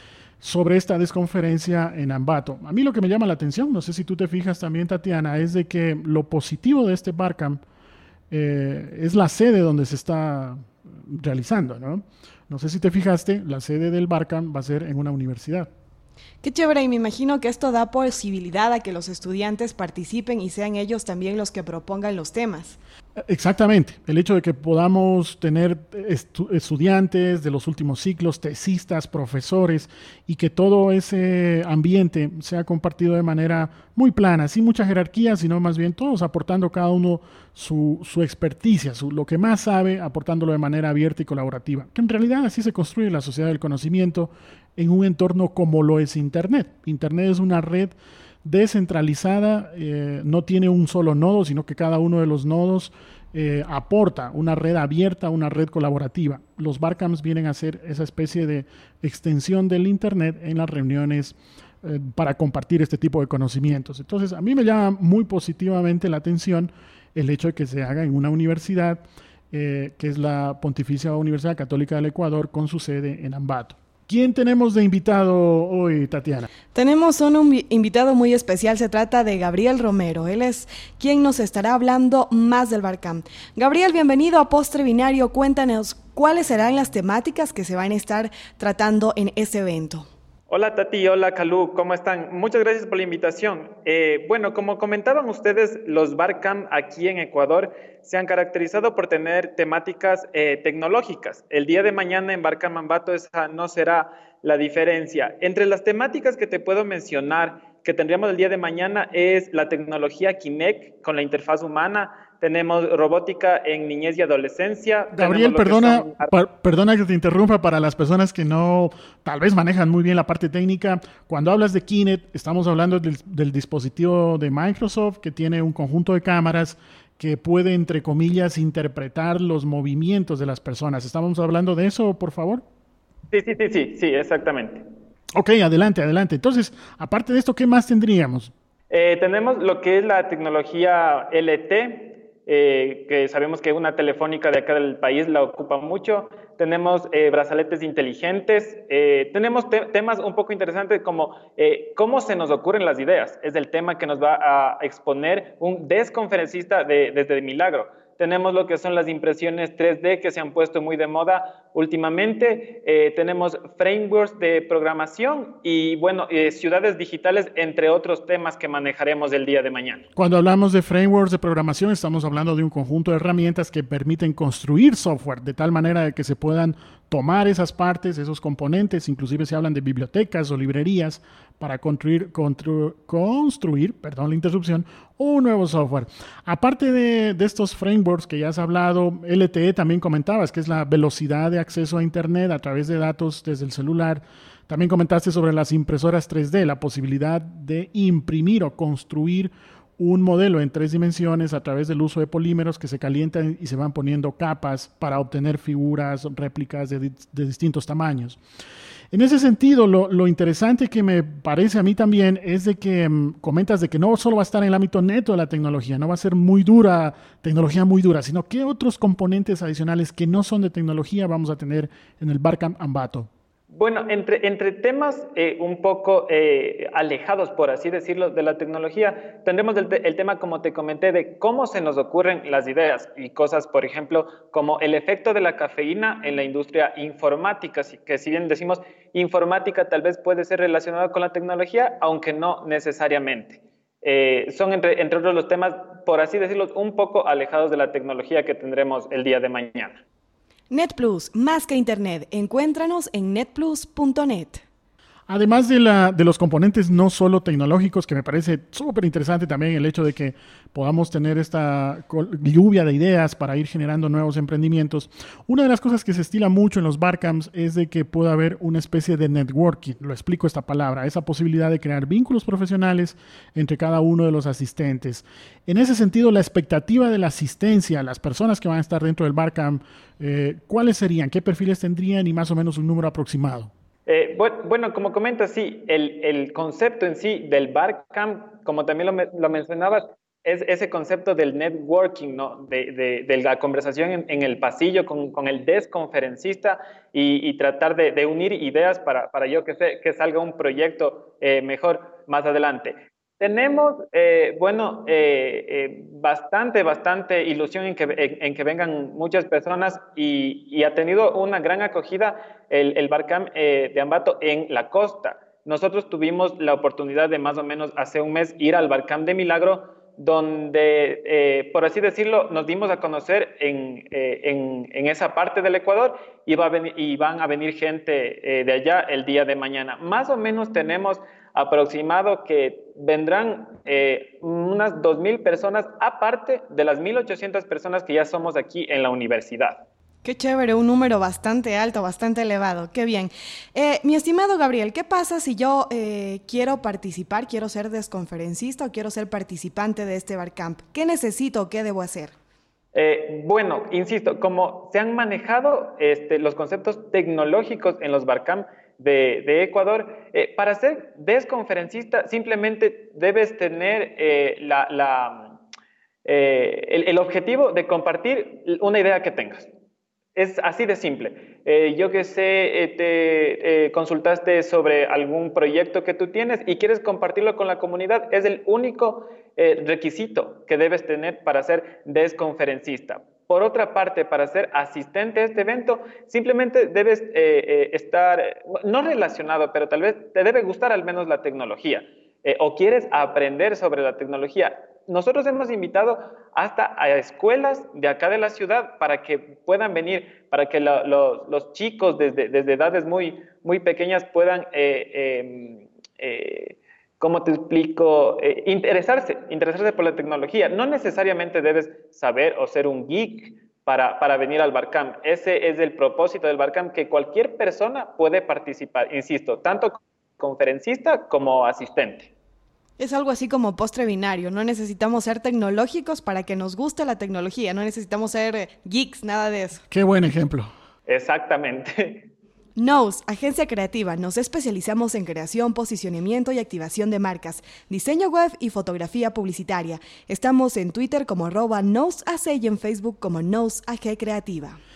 sobre esta desconferencia en Ambato. A mí lo que me llama la atención, no sé si tú te fijas también, Tatiana, es de que lo positivo de este Barcamp eh, es la sede donde se está realizando, ¿no? No sé si te fijaste, la sede del Barcamp va a ser en una universidad. Qué chévere y me imagino que esto da posibilidad a que los estudiantes participen y sean ellos también los que propongan los temas. Exactamente, el hecho de que podamos tener estudiantes de los últimos ciclos, tesistas, profesores y que todo ese ambiente sea compartido de manera muy plana, sin mucha jerarquía, sino más bien todos aportando cada uno su, su experticia, su, lo que más sabe, aportándolo de manera abierta y colaborativa. Que en realidad así se construye la sociedad del conocimiento en un entorno como lo es Internet. Internet es una red descentralizada, eh, no tiene un solo nodo, sino que cada uno de los nodos eh, aporta una red abierta, una red colaborativa. Los Barcamps vienen a ser esa especie de extensión del Internet en las reuniones eh, para compartir este tipo de conocimientos. Entonces, a mí me llama muy positivamente la atención el hecho de que se haga en una universidad, que es la Pontificia Universidad Católica del Ecuador, con su sede en Ambato. ¿Quién tenemos de invitado hoy, Tatiana? Tenemos un invitado muy especial, se trata de Gabriel Romero. Él es quien nos estará hablando más del Barcamp. Gabriel, bienvenido a Postre Binario. Cuéntanos ¿cuáles serán las temáticas que se van a estar tratando en este evento? Hola Tati, hola Calú, ¿cómo están? Muchas gracias por la invitación. Eh, bueno, como comentaban ustedes, los Barcam aquí en Ecuador se han caracterizado por tener temáticas eh, tecnológicas. El día de mañana en Barcam Ambato esa no será la diferencia. Entre las temáticas que te puedo mencionar que tendríamos el día de mañana es la tecnología Kinect con la interfaz humana, tenemos robótica en niñez y adolescencia. Gabriel, perdona, perdona que te interrumpa para las personas que no tal vez manejan muy bien la parte técnica. Cuando hablas de Kinect, estamos hablando del, del dispositivo de Microsoft que tiene un conjunto de cámaras que puede, entre comillas, interpretar los movimientos de las personas. ¿Estamos hablando de eso, por favor? Sí, sí, sí, sí, sí, exactamente. Ok, adelante, adelante. Entonces, aparte de esto, ¿qué más tendríamos? Eh, tenemos lo que es la tecnología LT, eh, que sabemos que una telefónica de acá del país la ocupa mucho. Tenemos eh, brazaletes inteligentes. Eh, tenemos temas un poco interesantes como cómo se nos ocurren las ideas. Es el tema que nos va a exponer un desconferencista de, desde Milagro. Tenemos lo que son las impresiones 3D que se han puesto muy de moda últimamente. Eh, tenemos frameworks de programación y, bueno, eh, ciudades digitales, entre otros temas que manejaremos el día de mañana. Cuando hablamos de frameworks de programación, estamos hablando de un conjunto de herramientas que permiten construir software de tal manera que se puedan tomar esas partes, esos componentes, inclusive se hablan de bibliotecas o librerías para construir, construir perdón la interrupción, un nuevo software. Aparte de, de, estos frameworks que ya has hablado, LTE también comentabas, que es la velocidad de acceso a Internet a través de datos desde el celular. También comentaste sobre las impresoras 3D, la posibilidad de imprimir o construir un modelo en tres dimensiones a través del uso de polímeros que se calientan y se van poniendo capas para obtener figuras, réplicas de, distintos tamaños. En ese sentido, lo, interesante que me parece a mí también es de que mm, comentas de que no solo va a estar en el ámbito neto de la tecnología, no va a ser muy dura, tecnología muy dura, sino que otros componentes adicionales que no son de tecnología vamos a tener en el Barcamp Ambato. Bueno, entre, entre temas eh, un poco eh, alejados, por así decirlo, de la tecnología, tendremos el, el, tema, como te comenté, de cómo se nos ocurren las ideas y cosas, por ejemplo, como el efecto de la cafeína en la industria informática, que si bien decimos informática tal vez puede ser relacionada con la tecnología, aunque no necesariamente. Eh, son, entre, entre otros, los temas, por así decirlo, un poco alejados de la tecnología que tendremos el día de mañana. NetPlus, más que Internet. Encuéntranos en netplus.net. Además de, la, de los componentes no solo tecnológicos, que me parece súper interesante también el hecho de que podamos tener esta lluvia de ideas para ir generando nuevos emprendimientos, una de las cosas que se estila mucho en los barcamps es de que pueda haber una especie de networking, lo explico esta palabra, esa posibilidad de crear vínculos profesionales entre cada uno de los asistentes. En ese sentido, la expectativa de la asistencia, las personas que van a estar dentro del barcamp, eh, ¿cuáles serían? ¿Qué perfiles tendrían y más o menos un número aproximado? Eh, bueno, como comentas, sí, el, concepto en sí del Barcamp, como también lo, mencionabas, es ese concepto del networking, ¿no? de, la conversación en, el pasillo con, el desconferencista y, tratar de, unir ideas para, para yo que, sé, que salga un proyecto eh, mejor más adelante. Tenemos, eh, bueno, eh, eh, bastante, bastante ilusión en que, en, que, vengan muchas personas y, ha tenido una gran acogida el, el Barcam de Ambato en la costa. Nosotros tuvimos la oportunidad de más o menos hace un mes ir al Barcam de Milagro, donde, por así decirlo, nos dimos a conocer en, en, esa parte del Ecuador y, va y van a venir gente de allá el día de mañana. Más o menos tenemos aproximado que vendrán eh, unas 2.000 personas aparte de las 1.800 personas que ya somos aquí en la universidad. Qué chévere, un número bastante alto, bastante elevado, qué bien. Eh, mi estimado Gabriel, ¿qué pasa si yo eh, quiero participar, quiero ser desconferencista o quiero ser participante de este Barcamp? ¿Qué necesito o qué debo hacer? bueno, insisto, como se han manejado este, los conceptos tecnológicos en los Barcamp, de, Ecuador. Eh, para ser desconferencista simplemente debes tener eh, eh, el, objetivo de compartir una idea que tengas. Es así de simple. yo que sé, te consultaste sobre algún proyecto que tú tienes y quieres compartirlo con la comunidad, es el único requisito que debes tener para ser desconferencista. Por otra parte, para ser asistente a este evento, simplemente debes eh, eh, estar, no relacionado, pero tal vez te debe gustar al menos la tecnología eh, o quieres aprender sobre la tecnología. Nosotros hemos invitado hasta a escuelas de acá de la ciudad para que puedan venir, para que los chicos desde, desde, edades muy, muy pequeñas puedan em, ¿cómo te explico? Eh, interesarse, interesarse por la tecnología. No necesariamente debes saber o ser un geek para, para venir al Barcamp. Ese es el propósito del Barcamp, que cualquier persona puede participar, insisto, tanto conferencista como asistente. Es algo así como postre binario, no necesitamos ser tecnológicos para que nos guste la tecnología, no necesitamos ser eh, geeks, nada de eso. Qué buen ejemplo. Exactamente. Nose, agencia creativa. Nos especializamos en creación, posicionamiento y activación de marcas, diseño web y fotografía publicitaria. Estamos en Twitter como arroba NoseAC y en Facebook como NoseAG Creativa.